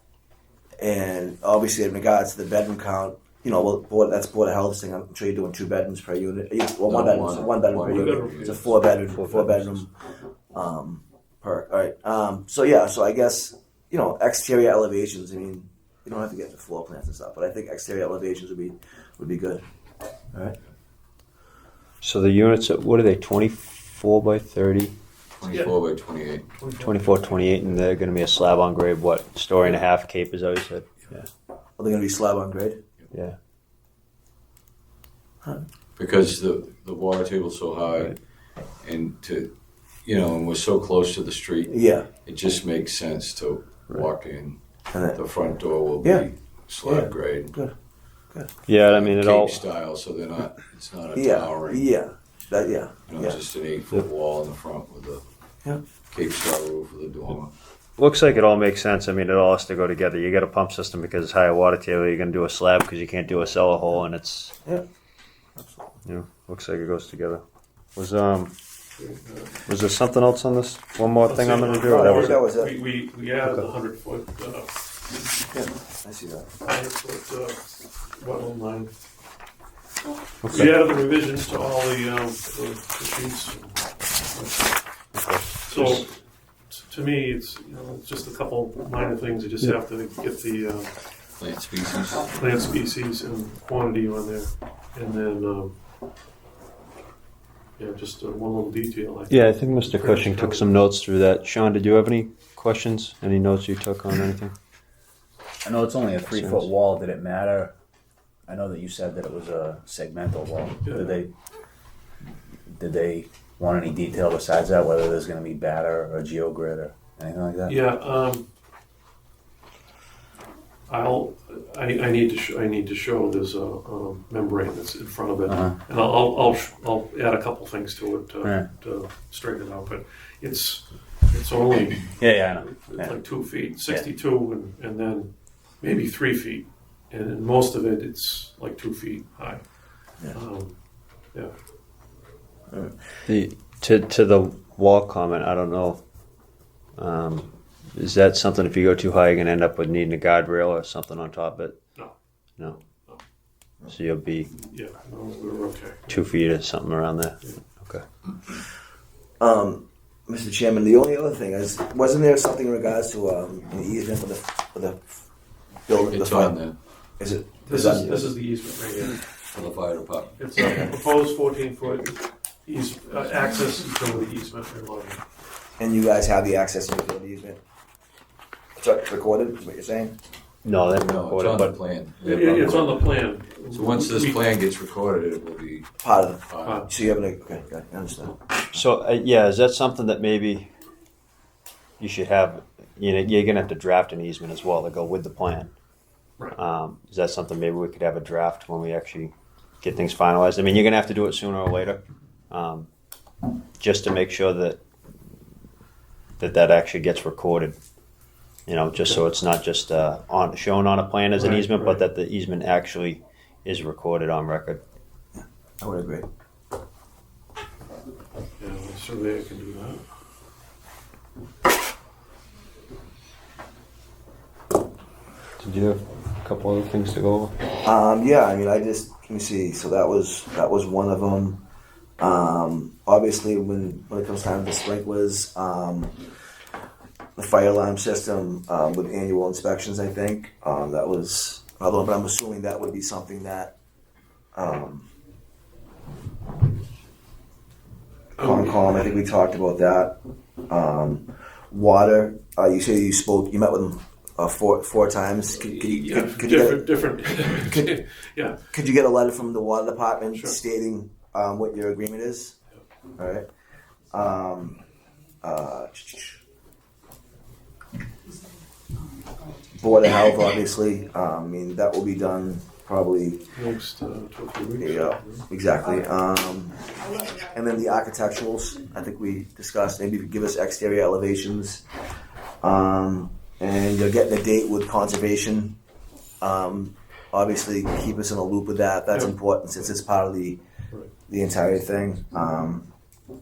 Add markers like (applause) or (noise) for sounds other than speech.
And obviously, in regards to the bedroom count, you know, well, board, that's board of health thing. I'm sure you're doing two bedrooms per unit. Yeah, Well, one No, bedroom, one. one bedroom One per bedroom. unit. It's a four bedroom, four bedroom, um, per, all right. Um, so yeah, so I guess, you know, exterior elevations, I mean, you don't have to get the floor plans and stuff, but I think exterior elevations would be, would be good. All right. So the units, are, what are they, 24 by 30, 24 by 28. 24, 28, and they're going to be a slab on grade, what, story and a half cape, is that what you said? Yeah. Are they going to be slab on grade? Yeah. Because the, the water table's so high Right. and to, you know, and we're so close to the street, Yeah. it just makes sense to walk in. And then, The front door will Yeah. be Yeah. slab grade. Yeah, I mean, it Cape all. style, so they're not, it's not a yeah. towering, Yeah. That, yeah. you know, Yeah. just an eight foot wall in the front with a Yeah. Cape style roof with a dormer. Looks like it all makes sense. I mean, it all has to go together. You got a pump system because it's higher water table. You're going to do a slab because you can't do a cellar hole, and it's Yeah. you know looks like it goes together. Was um was there something else on this? One more thing I'm going to do. Or that was that it? was it. We, we, we added the hundred foot, uh, I see that. hundred foot, uh, wetland line. We Okay. added the revisions to all the, um, the the sheets. So, to me, it's, you know, it's just a couple minor things, you just have to get the, uh, Plant species. plant species and quantity on there, and then, um, yeah, just uh, one little detail. I think. Yeah, I think Mr. Cushing took some notes through that. Sean, did you have any questions? Any notes you took on anything? I know it's only a three Seems- foot wall. Did it matter? I know that you said that it was a segmental wall. Yeah. Did they did they want any detail besides that? Whether there's going to be batter or geogrid or anything like that? Yeah, um, I'll, I, I need to, sh- I need to show there's a, um membrane that's in front of it, Uh-huh. and I'll, I'll, I'll, sh- I'll add a couple things to it Yeah. to, to straighten it out, but it's, it's only yeah, yeah, I know. it's Yeah. like two feet, sixty-two, and, and then maybe three feet, and in most of it, it's like two feet high. Yeah. Um, Yeah, The, to to the wall comment, I don't know. Um, is that something? If you go too high, you're going to end up with needing a guardrail or something on top of it. No. No. So you'll be yeah, no, we're okay. two feet or something around there. Um, Mr. Chairman, the only other thing is, wasn't there something in regards to um, an easement for the for the building? It's the on fire- there Is it? This is, this is the easement right here. for the fire department. It's a proposed fourteen foot eas- uh, access utility easement for loading. And you guys have the access to the easement. It's like recorded. Is what you're saying? No, they No, it's recorded, on the but plan. It- it- It's on the plan. So once this We- plan gets recorded, it will be. Part of. uh, The, so you have an okay. Got it, I understand. so uh, yeah, is that something that maybe you should have? You know, you're going to have to draft an easement as well to go with the plan. Right. Um, is that something maybe we could have a draft when we actually get things finalized? I mean, you're going to have to do it sooner or later, um, just to make sure that that that actually gets recorded. You know, just so it's not just uh, on shown on a plan as an Right, easement, right. but that the easement actually is recorded on record. I would agree. Yeah, the surveyor can do that. Did you have a couple other things to go over? Um, yeah, I mean, I just let me see. So that was that was one of them. Um, obviously, when when it comes time to sprinklers, um, the fire alarm system um, with annual inspections, I think um, that was another one. But I'm assuming that would be something that um, Concom. I think we talked about that. Um, water. Uh, you say you spoke. You met with them uh, four four times. Could, could you, Yeah, could, could you get- different, different. (laughs) Yeah, (laughs) could you get a letter from the water department Sure. stating um, what your agreement is? All right. Um, uh, Board of Health, obviously. Um, I mean, that will be done probably next, uh, two or three weeks. Yeah. exactly. Um, and then the architecturals. I think we discussed. Maybe you could give us exterior elevations. Um, and you're getting a date with conservation. Um, obviously, keep us in a loop with that. That's Yeah. important since it's part of the Right. the entire thing. Um,